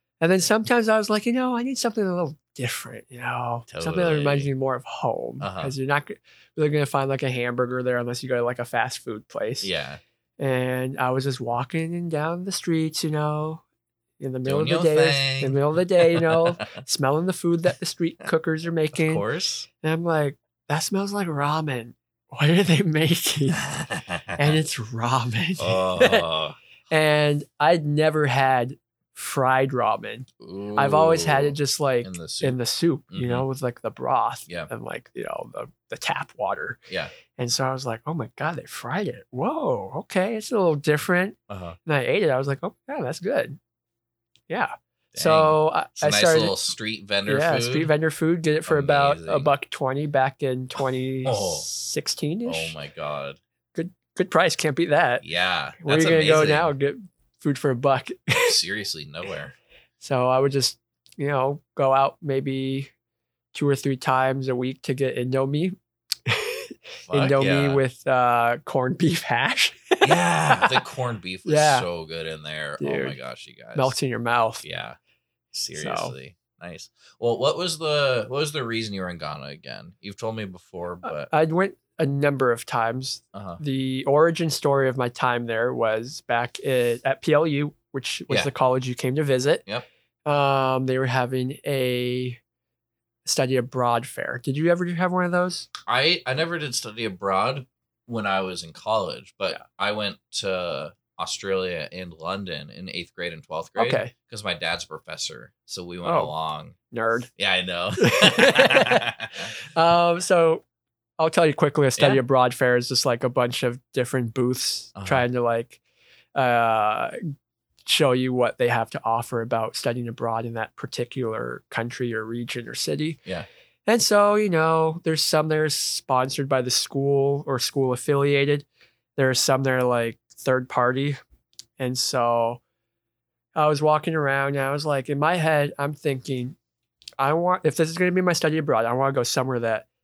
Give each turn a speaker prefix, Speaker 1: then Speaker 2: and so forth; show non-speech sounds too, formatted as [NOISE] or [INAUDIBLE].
Speaker 1: And then sometimes I was like, you know, I need something a little different, you know, something that reminds
Speaker 2: Totally.
Speaker 1: me more of home
Speaker 2: Uh-huh.
Speaker 1: because you're not g- really going to find like a hamburger there unless you go to like a fast food place.
Speaker 2: Yeah.
Speaker 1: And I was just walking in down the streets, you know, in the middle
Speaker 2: Doing
Speaker 1: of the
Speaker 2: your
Speaker 1: day, in
Speaker 2: thing.
Speaker 1: the middle of the day, you know,
Speaker 2: [LAUGHS] of
Speaker 1: smelling the food that the street cookers are making.
Speaker 2: course.
Speaker 1: And I'm like, that smells like ramen. What are they [LAUGHS] making?
Speaker 2: [LAUGHS]
Speaker 1: and it's ramen.
Speaker 2: oh,
Speaker 1: and I'd never had fried ramen. I've always had it
Speaker 2: ooh,
Speaker 1: just like
Speaker 2: in the
Speaker 1: in
Speaker 2: soup.
Speaker 1: the soup, you
Speaker 2: Mhm.
Speaker 1: know, with like the broth
Speaker 2: Yeah.
Speaker 1: and like, you know, the, the tap water.
Speaker 2: Yeah.
Speaker 1: And so I was like, oh my God, they fried it. Whoa, okay. It's a little different.
Speaker 2: Uh-huh.
Speaker 1: And I ate it. I was like, oh, yeah, that's good. Yeah.
Speaker 2: Dang.
Speaker 1: So I,
Speaker 2: it's a
Speaker 1: I
Speaker 2: nice
Speaker 1: started.
Speaker 2: little street vendor
Speaker 1: yeah,
Speaker 2: food.
Speaker 1: street vendor food. Did it for about a
Speaker 2: Amazing.
Speaker 1: buck twenty back in twenty sixteen
Speaker 2: Oh
Speaker 1: ish.
Speaker 2: my god.
Speaker 1: Good price, can't beat that.
Speaker 2: Yeah.
Speaker 1: Where
Speaker 2: that's
Speaker 1: are you gonna
Speaker 2: amazing.
Speaker 1: go now and get food for a buck? [LAUGHS]
Speaker 2: Seriously, nowhere.
Speaker 1: So I would just, you know, go out maybe two or three times a week to get Indomie. [LAUGHS]
Speaker 2: Fuck
Speaker 1: Indomie
Speaker 2: yeah.
Speaker 1: with uh, corned beef hash [LAUGHS]
Speaker 2: yeah, the corned beef was
Speaker 1: Yeah.
Speaker 2: so good in there. Oh my
Speaker 1: Dude.
Speaker 2: gosh, you guys.
Speaker 1: melts in your mouth.
Speaker 2: Yeah. Seriously. Nice. Well, what was the what was the reason you were in Ghana again? You've told me before, but
Speaker 1: I went a number of times.
Speaker 2: uh-huh.
Speaker 1: The origin story of my time there was back at, at PLU, which was
Speaker 2: Yeah.
Speaker 1: the college you came to visit.
Speaker 2: Yep.
Speaker 1: Um, they were having a study abroad fair. Did you ever have one of those?
Speaker 2: I I never did study abroad when I was in college, but I went to Australia and London in eighth grade and twelfth grade.
Speaker 1: Okay,
Speaker 2: Because my dad's a professor, so we went
Speaker 1: Oh.
Speaker 2: along.
Speaker 1: nerd.
Speaker 2: Yeah, I
Speaker 1: [LAUGHS]
Speaker 2: know. [LAUGHS]
Speaker 1: Um, so I'll tell you quickly. A study
Speaker 2: Yeah.
Speaker 1: abroad fair is just like a bunch of different booths
Speaker 2: Uh-huh.
Speaker 1: trying to like uh, show you what they have to offer about studying abroad in that particular country or region or city.
Speaker 2: Yeah.
Speaker 1: And so you know, there's some that are sponsored by the school or school affiliated. There are some that are like third party, and so I was walking around and I was like, in my head, I'm thinking, I want, if this is going to be my study abroad, I want to go somewhere that